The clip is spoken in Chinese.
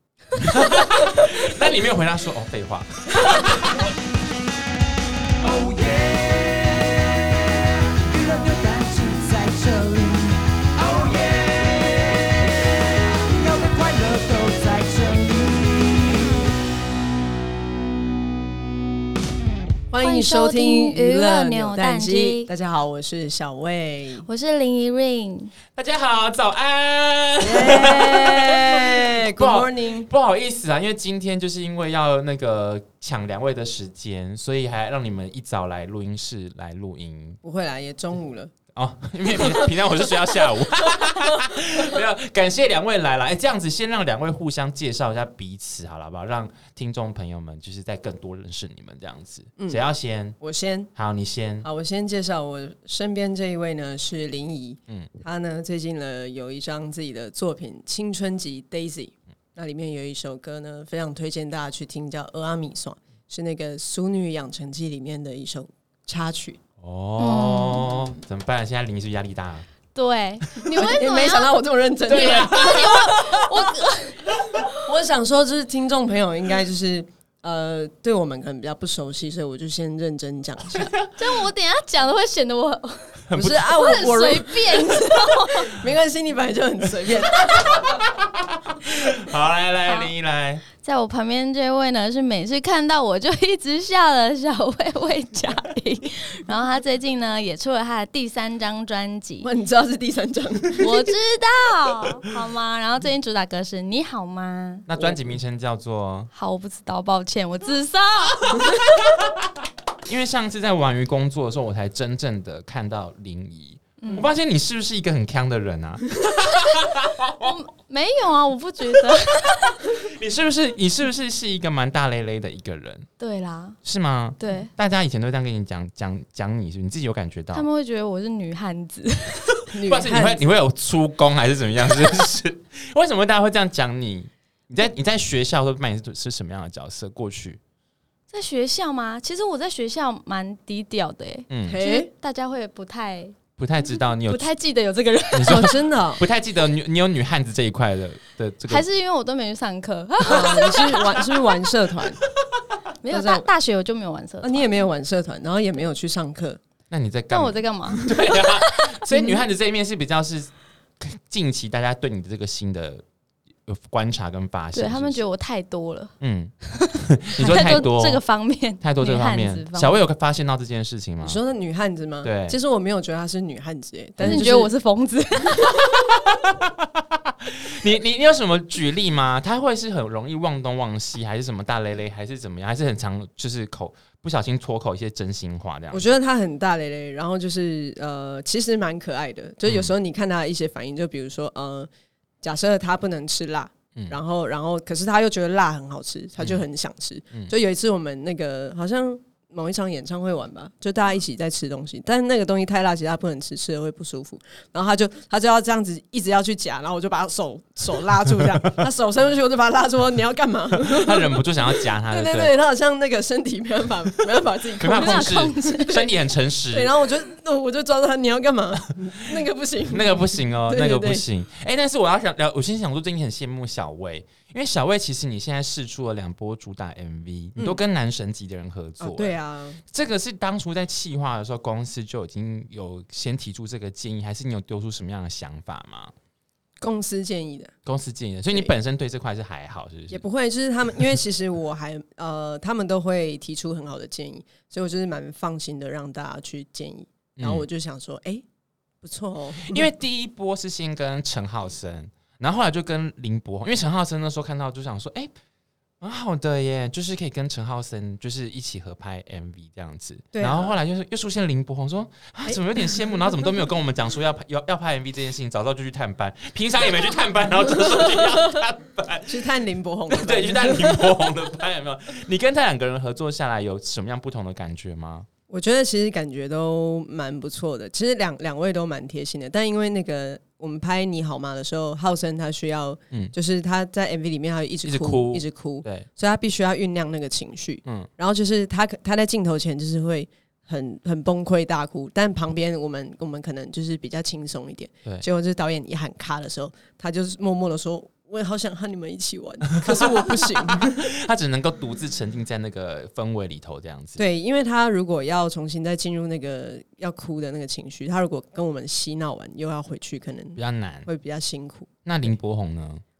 那你没有回答说哦，废话。 Oh yeah，娱乐扭蛋机在这里。Oh yeah，要的快乐都在这里。欢迎收听娱乐扭蛋机大家好，我是小 魏。我是林怡韵，大家好，早安。 耶 不 Good 好 morning。不好意思啊，因为今天就是因为要那个抢两位的时间，所以还让你们一早来录音室来录音不会啦，也中午了。哦。 因为平平常我是睡到下午， 没有感谢两位来了。哎、这样子先让两位互相介绍一下彼此，好了，好不好？让听众朋友们就是再更多认识你们这样子。谁、要先？我先好，你先。啊，我先介绍我身边这一位呢是林怡，嗯嗯，她呢最近呢有一张自己的作品《青春集 Daisy》，那里面有一首歌呢非常推荐大家去听，叫《俄阿米索》，是那个《俗女养成记》里面的一首插曲。哦，怎么办？现在林是不是压力大、对，你为什也 么哎没想要？啊到我这么认真，啊对呀、 我想说，就是听众朋友应该就是呃对我们可能比较不熟悉，所以我就先认真讲一下。这样我等一下讲的会显得我不是啊，我很我随便，你知道吗？没关系，你本来就很随便。 好，来来，好林一来。在我旁边这位呢，是每次看到我就一直笑的小魏魏佳莹，然后他最近呢也出了他的第三张专辑，哇，你知道是第三张。我知 道，好吗？然后最近主打歌是《你好吗》。那专辑名称叫做，好，我不知道，抱歉，我自 杀。因为上次在玩鱼工作的时候，我才真正的看到林怡。嗯我发现你是不是一个很强的人 啊？没有啊，我不觉得。 你是不是你是不是是一个蛮大咧咧的一个人，对啦，是吗？对，大家以前都会这样跟你讲讲讲你，是不是你自己有感觉到他？们会觉得我是女汉子。女不管是你会汉子你会有出宫还是怎么样？ 是不 是？为什么大家会这样讲你？你在你在学校都扮演是是什么样的角色？过去，在学校吗？其实我在学校蛮低调的、欸，嗯，就是嘿，大家会不太不太知道你有不太记得有这个人，你说哦，真的 哦、不太记得你你有女汉子这一块的的这个还是因为我都没去上课，啊你是玩是不是玩社团？没有那这样大大学我嗯就没有玩社啊，团。你也没有玩社团，然后也没有去上课，那你在干那嘛？我在干嘛？嗯对啊，所以女汉子这一面是比较是近期大家对你的这个新的呃观察跟发现，对他们觉得得我太多了，嗯，你说太多这个方面，太多这个方女汉面子，小魏有发现到这件事情吗嗯你？说的女汉子吗？对其实我没有觉得她是女汉子耶，但但是是你就觉得我是疯子？你你你有什么举例吗？他会是很容易忘东忘西，还是什么大咧咧，还是怎么样？还是很常就是口不小心脱口一些真心话这样我？觉得她很大咧咧，然后就是呃，其实蛮可爱的，就嗯有时候你看她的一些反应，就比如说呃，假设她不能吃辣。嗯然后，然后，可是她又觉得辣很好吃，她就很想吃。嗯就有一次我们那个好像某一场演唱会玩吧，就大家一起在吃东西，但是那个东西太辣，其实她不能吃，吃了会不舒服。然后她就她就要这样子一直要去夹，然后我就把她手手拉住，这样，她手伸出去，我就把她拉住，我说你要干嘛？他忍不住想要夹他，对哎 对对不对，他好像那个身体没办法，没办法自己没控办制。法控制，身体很诚实。对，然后我就那我就抓住他，你要干嘛？那个不行。 那个不行哦，对那对个对不行。哎、但是我要想聊，我先想说，最近很羡慕小魏，因为小魏其实你现在试出了两波主打 MV，、你都跟男神级的人合作、啊，嗯对啊，这个是当初在企划的时候，公司就已经有先提出这个建议，还是你有丢出什么样的想法吗？公司建议的公司建议的，所以你对本身对这块是还好，是不也是？不会，就是他们，因为其实我还呃，他们都会提出很好的建议，所以我就是蛮放心的让大家去建议。然后我就想说，哎、不错哦，嗯因为第一波是先跟陈浩森，然后后来就跟林柏宏，因为陈浩森那时候看到就想说，哎、蛮好的耶，就是可以跟陈浩森就是一起合拍 MV 这样子。对啊。然后后来就是又出现林柏宏说啊，怎么有点羡慕，然后怎么都没有跟我们讲说要拍要要拍 MV 这件事情，早知道就去探班，平常也没去探班，然后这时候就要探班去看林柏宏 对，去探林柏宏的班有没有？你跟他两个人合作下来有什么样不同的感觉吗？我觉得其实感觉都蛮不错的，其实两两位都蛮贴心的，但因为那个我们拍《你好吗》的时候，浩森他需要，嗯就是他在 MV 里面他一直一直哭一直哭，对，所以他必须要酝酿那个情绪，嗯然后就是他可他在镜头前就是会很很崩溃大哭，但旁边我们我们可能就是比较轻松一点。对结果就是导演一喊卡的时候，他就是默默的说：“我也好想和你们一起玩， 可是我不 行。他只能够独自沉浸在那个氛围里头这样”子。对，因为他如果要重新再进入那个要哭的那个情绪，他如果跟我们嬉闹完又要回去，可能比较难。会比较辛苦。那林柏宏呢？